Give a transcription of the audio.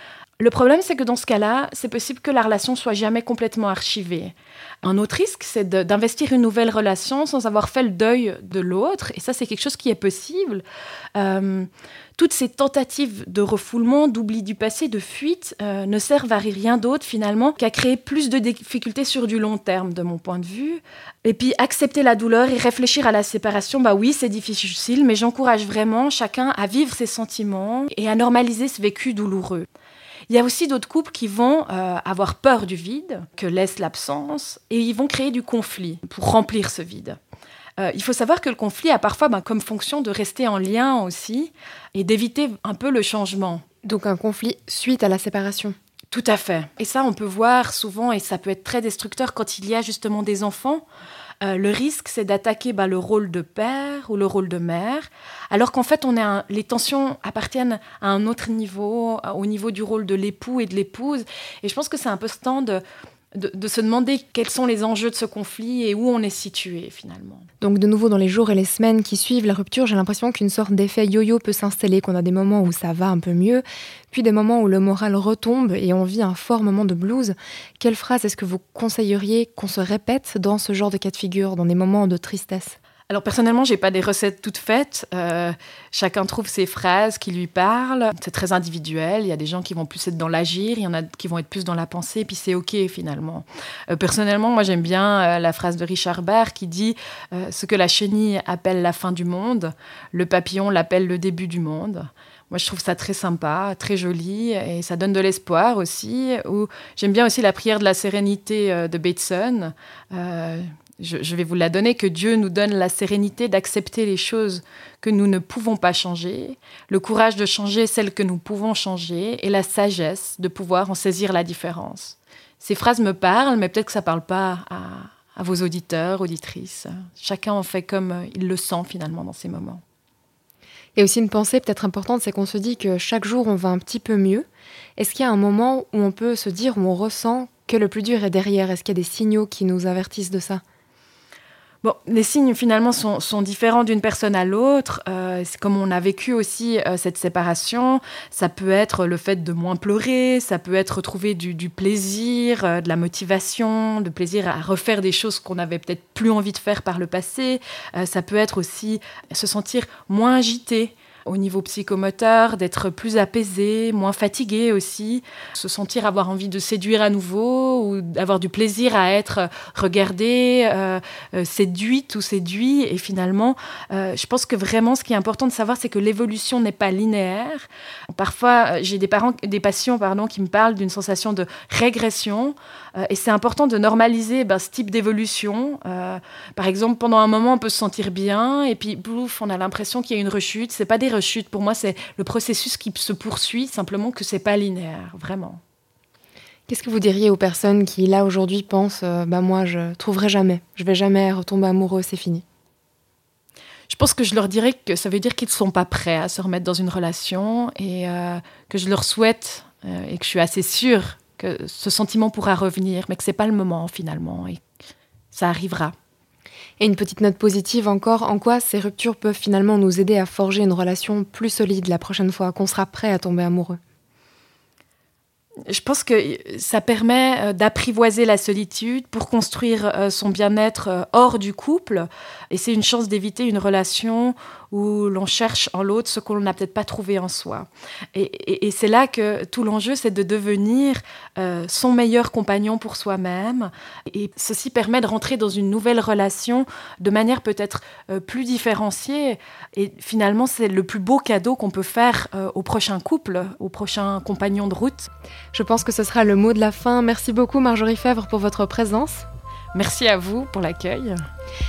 Le problème, c'est que dans ce cas-là, c'est possible que la relation soit jamais complètement archivée. Un autre risque, c'est d'investir une nouvelle relation sans avoir fait le deuil de l'autre. Et ça, c'est quelque chose qui est possible. Euh, toutes ces tentatives de refoulement, d'oubli du passé, de fuite, euh, ne servent à rien d'autre finalement qu'à créer plus de difficultés sur du long terme, de mon point de vue. Et puis accepter la douleur et réfléchir à la séparation, bah oui, c'est difficile, mais j'encourage vraiment chacun à vivre ses sentiments et à normaliser ce vécu douloureux. Il y a aussi d'autres couples qui vont euh, avoir peur du vide que laisse l'absence et ils vont créer du conflit pour remplir ce vide. Euh, il faut savoir que le conflit a parfois ben, comme fonction de rester en lien aussi et d'éviter un peu le changement. Donc un conflit suite à la séparation. Tout à fait. Et ça, on peut voir souvent, et ça peut être très destructeur quand il y a justement des enfants. euh, le risque, c'est d'attaquer bah, le rôle de père ou le rôle de mère, alors qu'en fait, on est les tensions appartiennent à un autre niveau, au niveau du rôle de l'époux et de l'épouse. Et je pense que c'est un peu ce temps de, de, se demander quels sont les enjeux de ce conflit et où on est situé finalement. Donc de nouveau dans les jours et les semaines qui suivent la rupture, j'ai l'impression qu'une sorte d'effet yo-yo peut s'installer, qu'on a des moments où ça va un peu mieux, puis des moments où le moral retombe et on vit un fort moment de blues. Quelle phrase est-ce que vous conseilleriez qu'on se répète dans ce genre de cas de figure, dans des moments de tristesse? Alors personnellement, j'ai pas des recettes toutes faites. Euh, chacun trouve ses phrases qui lui parlent. C'est très individuel. Il y a des gens qui vont plus être dans l'agir, il y en a qui vont être plus dans la pensée, et puis c'est ok finalement. Euh, personnellement, moi j'aime bien euh, la phrase de Richard Bach qui dit ce que la chenille appelle la fin du monde, le papillon l'appelle le début du monde. Moi, je trouve ça très sympa, très joli, et ça donne de l'espoir aussi. J'aime bien aussi la prière de la sérénité de Bateson je, vais vous la donner, que Dieu nous donne la sérénité d'accepter les choses que nous ne pouvons pas changer, le courage de changer celles que nous pouvons changer et la sagesse de pouvoir en saisir la différence. Ces phrases me parlent, mais peut-être que ça ne parle pas à, vos auditeurs, auditrices. Chacun en fait comme il le sent finalement dans ces moments. Et aussi une pensée peut-être importante, c'est qu'on se dit que chaque jour on va un petit peu mieux. Est-ce qu'il y a un moment où on peut se dire, où on ressent que le plus dur est derrière? Est-ce qu'il y a des signaux qui nous avertissent de ça? Bon, les signes finalement sont, différents d'une personne à l'autre. Euh, comme on a vécu aussi euh, cette séparation. Ça peut être le fait de moins pleurer, ça peut être trouver du, plaisir, euh, de la motivation, de plaisir à refaire des choses qu'on avait peut-être plus envie de faire par le passé. ça peut être aussi se sentir moins agité au niveau psychomoteur, d'être plus apaisé, moins fatigué aussi, se sentir avoir envie de séduire à nouveau ou d'avoir du plaisir à être regardé, euh, euh, séduite ou séduit. Et finalement, euh, je pense que vraiment ce qui est important de savoir, c'est que l'évolution n'est pas linéaire. Parfois, j'ai des parents, des patients pardon, qui me parlent d'une sensation de régression. et c'est important de normaliser ben, ce type d'évolution. par exemple, pendant un moment, on peut se sentir bien et puis, bouf, on a l'impression qu'il y a une rechute. C'est pas rechute. Pour moi, c'est le processus qui se poursuit, simplement que c'est pas linéaire, vraiment. Qu'est-ce que vous diriez aux personnes qui, là, aujourd'hui, pensent euh, bah, moi, je trouverai jamais, je vais jamais retomber amoureux, c'est fini? Je pense que je leur dirais que ça veut dire qu'ils ne sont pas prêts à se remettre dans une relation et euh, que je leur souhaite euh, et que je suis assez sûre que ce sentiment pourra revenir, mais que c'est pas le moment finalement et ça arrivera. Et une petite note positive encore, en quoi ces ruptures peuvent finalement nous aider à forger une relation plus solide la prochaine fois qu'on sera prêt à tomber amoureux? Je pense que ça permet euh, d'apprivoiser la solitude pour construire euh, son bien-être euh, hors du couple. Et c'est une chance d'éviter une relation où l'on cherche en l'autre ce qu'on n'a peut-être pas trouvé en soi. Et, c'est là que tout l'enjeu, c'est de devenir euh, son meilleur compagnon pour soi-même. Et ceci permet de rentrer dans une nouvelle relation de manière peut-être euh, plus différenciée. Et finalement, c'est le plus beau cadeau qu'on peut faire euh, au prochain couple, au prochain compagnon de route. Je pense que ce sera le mot de la fin. Merci beaucoup Marjorie Fèvre pour votre présence. Merci à vous pour l'accueil.